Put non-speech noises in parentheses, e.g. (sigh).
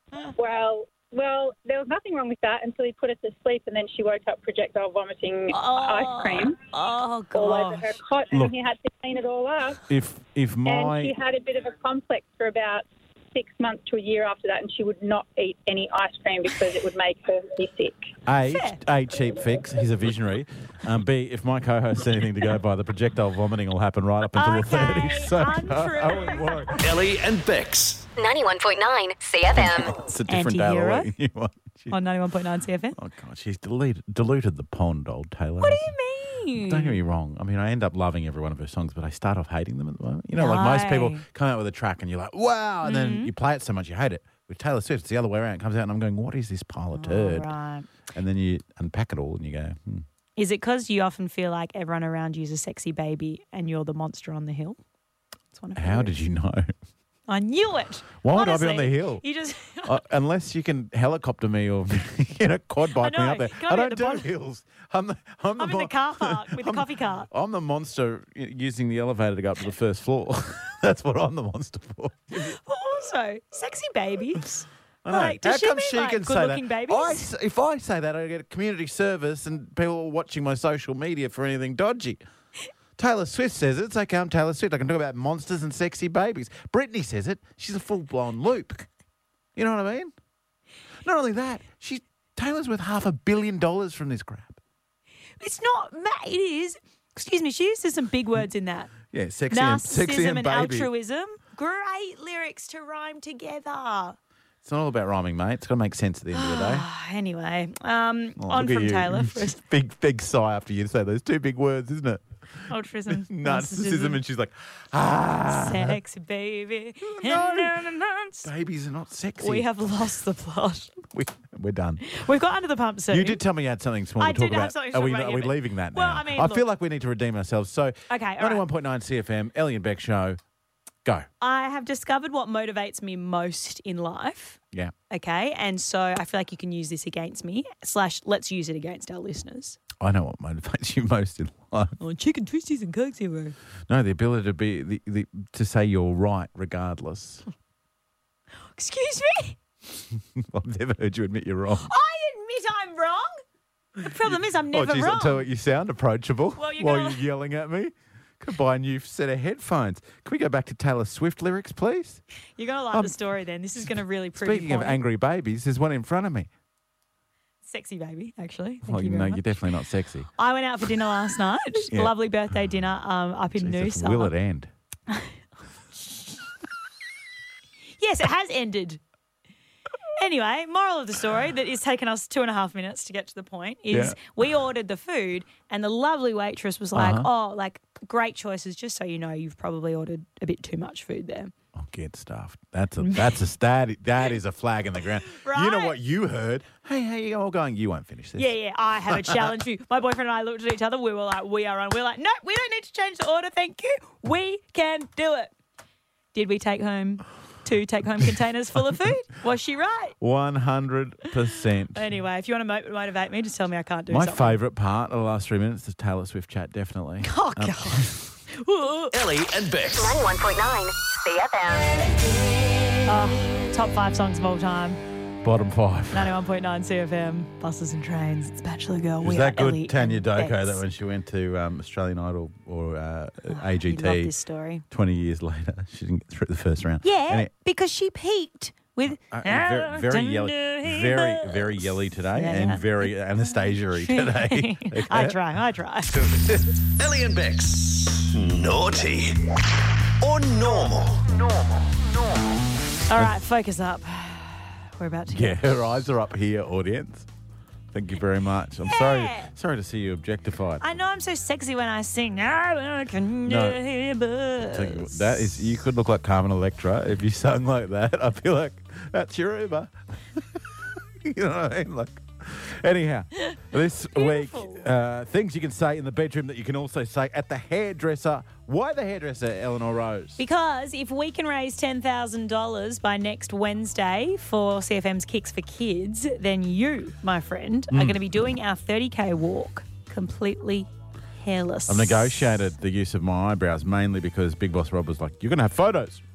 Well, well, there was nothing wrong with that until he put her to sleep, and then she woke up projectile vomiting ice cream Oh, all over gosh. her cot, and Look. he had to clean it all up. If if And my she had a bit of a complex for about six months to a year after that, and she would not eat any ice cream because it would make her be sick. A A cheap fix, he's a visionary. Um, B if my co-host's anything to go by, the projectile vomiting will happen right up until the Okay, thirties. (laughs) So oh, I, I untrue. wouldn't worry. Ellie and Bex. 91.9 CFM. It's a different day Antihero? of the week. (laughs) You want- she- On 91.9 CFN. Oh god, she's deleted diluted the pond, old Taylor. What do you mean? Don't get me wrong. I mean, I end up loving every one of her songs, but I start off hating them at the moment. You know, like most people No. come out with a track and you're like, wow, and Mm-hmm. then you play it so much you hate it. With Taylor Swift, it's the other way around. It comes out and I'm going, what is this pile of turd? Right. And then you unpack it all and you go, hmm. Is it because you often feel like everyone around you is a sexy baby and you're the monster on the hill? It's one of how your- did you know? I knew it. Why would I be on Honestly, the hill? You just (laughs) (laughs) Uh, unless you can helicopter me or (laughs) you know quad bike me know. up there. Can't I be don't at do the bottom. hills. I'm the I'm the, I'm in the mon- car park with the coffee cart. (laughs) I'm the monster y- using the elevator to go up to the (laughs) first floor. That's what I'm the monster for. But also, sexy babies I know. Like, How does she come mean, she like, can say that? good-looking babies? I s- if I say that, I get community service and people are watching my social media for anything dodgy. Taylor Swift says it. It's okay, I'm Taylor Swift. I can talk about monsters and sexy babies. Britney says it. She's a full blown loop. You know what I mean? Not only that, she's Taylor's worth half a billion dollars from this crap. It's not. ma- It is. Excuse me. She uses some big words in that. Yeah, sexy and sexy Narcissism and, and baby. altruism. Great lyrics to rhyme together. Ah, It's not all about rhyming, mate. It's got to make sense at the end of the day. Anyway, um, (gasps) Oh, on look at from you. (laughs) Taylor for his big, big sigh after you say those two big words, isn't it? altruism, (laughs) Narcissism, and she's like, (laughs) sex, baby. No. Na, na, na, na. babies are not sexy. We have lost the plot. we, (laughs) we're done. We've got under the pump soon. You did tell me you had something small I to talk did have about. something to are talk we, about, are yeah, we but- leaving that Well, now? I mean, feel look. like we need to redeem ourselves. So, all right. 91.9 CFM, Ellie and Beck show. Go. I have discovered what motivates me most in life. Yeah. Okay, and so I feel like you can use this against me. Slash, let's use it against our listeners. I know what motivates you most in life. Oh, chicken twisties and Coke Zero. No, the ability to be the, the to say you're right regardless. (laughs) Excuse me. I've never heard you admit you're wrong. I admit I'm wrong. The problem is I'm (laughs) never oh, geez, I wrong. tell you, what, you sound approachable Well, you while gotta- you're yelling at me. Could buy a new set of headphones. Can we go back to Taylor Swift lyrics, please? You're gonna love Um, the story then. This is gonna really prove Speaking your of point. angry babies, there's one in front of me. sexy baby. Actually, thank Well, you Oh, you very know, much. you're definitely (laughs) not sexy. I went out for dinner last (laughs) night. Yeah. Lovely birthday dinner um, up in Jesus, Noosa. will it end? eh? Yes, it has ended. Anyway, moral of the story that it's taken us two and a half minutes to get to the point is Yeah. we ordered the food and the lovely waitress was like, Uh-huh. "Oh, like great choices. Just so you know, you've probably ordered a bit too much food there." Oh, get stuffed. (laughs) That's a that's a that, that is a flag in the ground. You know Right? what you heard? Hey, how you all going? You won't finish this. Yeah, yeah. I have a challenge for you. My boyfriend and I looked at each other. We were like, "We are on." We're like, "No, we don't need to change the order. Thank you. We can do it." Did we take home two take-home containers full of food? Was she right? One hundred percent. Anyway, if you want to mo- motivate me, just tell me I can't do My something. favourite part of the last three minutes is Taylor Swift chat. Definitely. Oh god. (laughs) Ooh. Ellie and Bex. 91.9 CFM. Uh, Top five songs of all time. Bottom five. 91.9 CFM. Buses and trains. It's Bachelor Girl. (laughs) Was we that are good, Ellie Tanya and Doko? Bex. That when she went to um, Australian Idol or uh, You love this AGT story. twenty years (laughs) later, she didn't get through the first round. Yeah, And it- because she peaked with uh, very, very yelly, very, very yelly today, Yeah. and very (laughs) Anastasia-y (laughs) today. I try, I try. Ellie and Bex. Naughty or normal? All right, focus up. (sighs) We're about to yeah, get. her eyes are up here, audience. Thank you very much. I'm sorry, Yeah. sorry to see you objectified. I know I'm so sexy when I sing. I can No. hear birds. that is, you could look like Carmen Electra if you sung like that. I feel like that's your Uber. (laughs) you know what I mean? Like, anyhow, this (laughs) Beautiful. week, uh, things you can say in the bedroom that you can also say at the hairdresser. Why the hairdresser, Eleanor Rose? Because if we can raise $10,000 by next Wednesday for CFM's Kicks for Kids, then you, my friend, Mm. are going to be doing our 30K walk completely hairless. I've negotiated the use of my eyebrows mainly because Big Boss Rob was like, "You're gonna have photos."